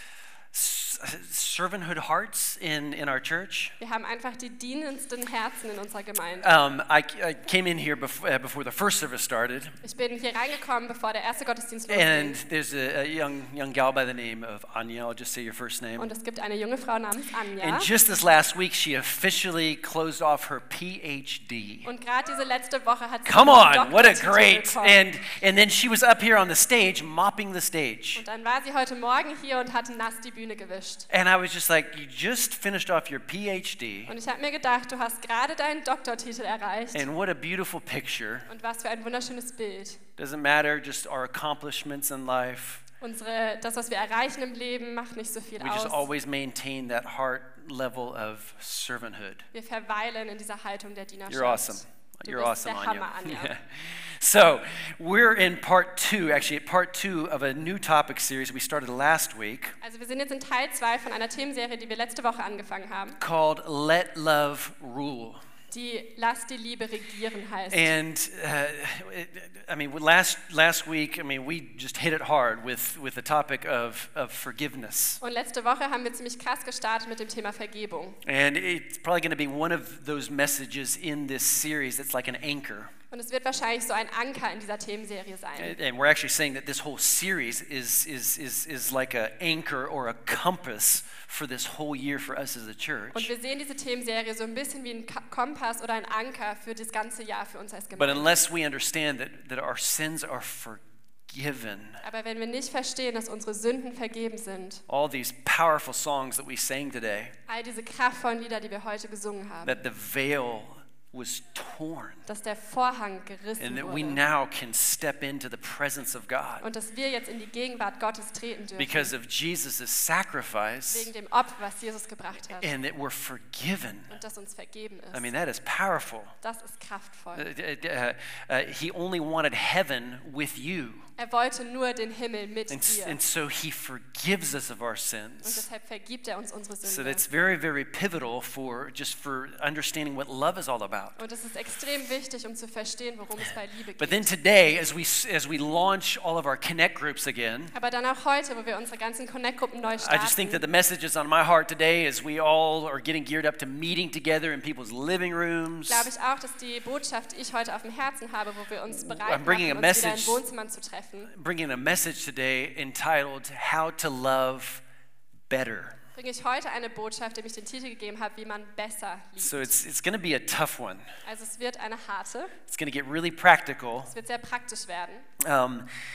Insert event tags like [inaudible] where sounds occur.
s- servanthood hearts in in our church. Wir haben einfach die dienendsten Herzen in unserer Gemeinde. Um, I, I came in here before, uh, before the first service started, Ich bin hier reingekommen, bevor der erste Gottesdienst and losging. there's a, a young young gal by the name of Anya. I'll just say your first name. Und es gibt eine junge Frau namens Anja. And just this last week, she officially closed off her PhD. Und gerade diese letzte Woche hat sie Come ihren on, what a Doktortitel great! bekommen. And and then she was up here on the stage mopping the stage. und dann war sie heute Morgen hier und hat nass die Bühne gewischt. And I was just like, you just finished off your PhD, Und ich habe mir gedacht, du hast gerade deinen Doktortitel erreicht. and what a beautiful picture. Und was für ein wunderschönes Bild. Doesn't matter, just our accomplishments in life. Unsere, das, was wir erreichen im Leben, macht nicht so viel We just aus. always maintain that heart level of servanthood. Wir verweilen in dieser Haltung der Dienerschaft. You're awesome. Du You're bist awesome, der Anya. Hammer, Anja. [laughs] So, we're in part two, actually, part two of a new topic series we started last week Also wir sind jetzt in Teil 2 von einer Themenserie, die wir letzte Woche angefangen haben, called Let Love Rule. die Lass die Liebe regieren heißt. And uh, it- I mean, last, last week, I mean, we just hit it hard with, with the topic of, of forgiveness. Und letzte Woche haben wir ziemlich krass gestartet mit dem Thema Vergebung. And it's probably going to be one of those messages in this series that's like an anchor. Und es wird wahrscheinlich so ein Anker in dieser Themenserie sein. And we're actually saying that this whole series is, is, is, is like an anchor or a compass for this whole year for us as a Und church. wir sehen diese Themenserie so ein bisschen wie ein Ka- Kompass oder ein Anker für das ganze Jahr für uns als But Gemeinde. unless we understand that, that our sins are forgiven, Aber wenn wir nicht verstehen, dass unsere Sünden vergeben sind, all these powerful songs that we sang today, all diese kraftvollen Lieder, die wir heute gesungen haben, that the veil was torn, dass der Vorhang gerissen and that we wurde now can step into the presence of God und dass wir jetzt in die Gegenwart Gottes treten dürfen, because of Jesus' sacrifice. wegen dem Opfer, was Jesus gebracht hat and that we're forgiven. und das uns vergeben I mean, ist. that is powerful. Das ist Uh, kraftvoll. d- uh, uh, he only wanted heaven with you. Er wollte nur den Himmel mit And, s- dir and und so he forgives us of our sins. deshalb vergibt er uns unsere So Sünde. that's very, very pivotal for just for understanding what love is all about. Und es ist extrem wichtig, um zu verstehen, worum es bei Liebe But then geht. today, as we s- as we launch all of our connect groups again, Aber dann auch heute, wo wir unsere ganzen Connect-Gruppen neu I just think that starten, the message is on my heart today as we all are getting geared up to meeting together in people's living rooms. glaube ich auch, dass die Botschaft, die ich heute auf dem Herzen habe, wo wir uns bereit I'm bringing machen, a uns wieder message- in Wohnzimmern zu treffen, bringing a message today entitled How to Love Better. bringe ich heute eine Botschaft, dem ich den Titel gegeben habe, wie man besser liebt. So it's, it's going to be a tough one. Also es wird eine harte, It's going to get really practical. es wird sehr praktisch werden. Um,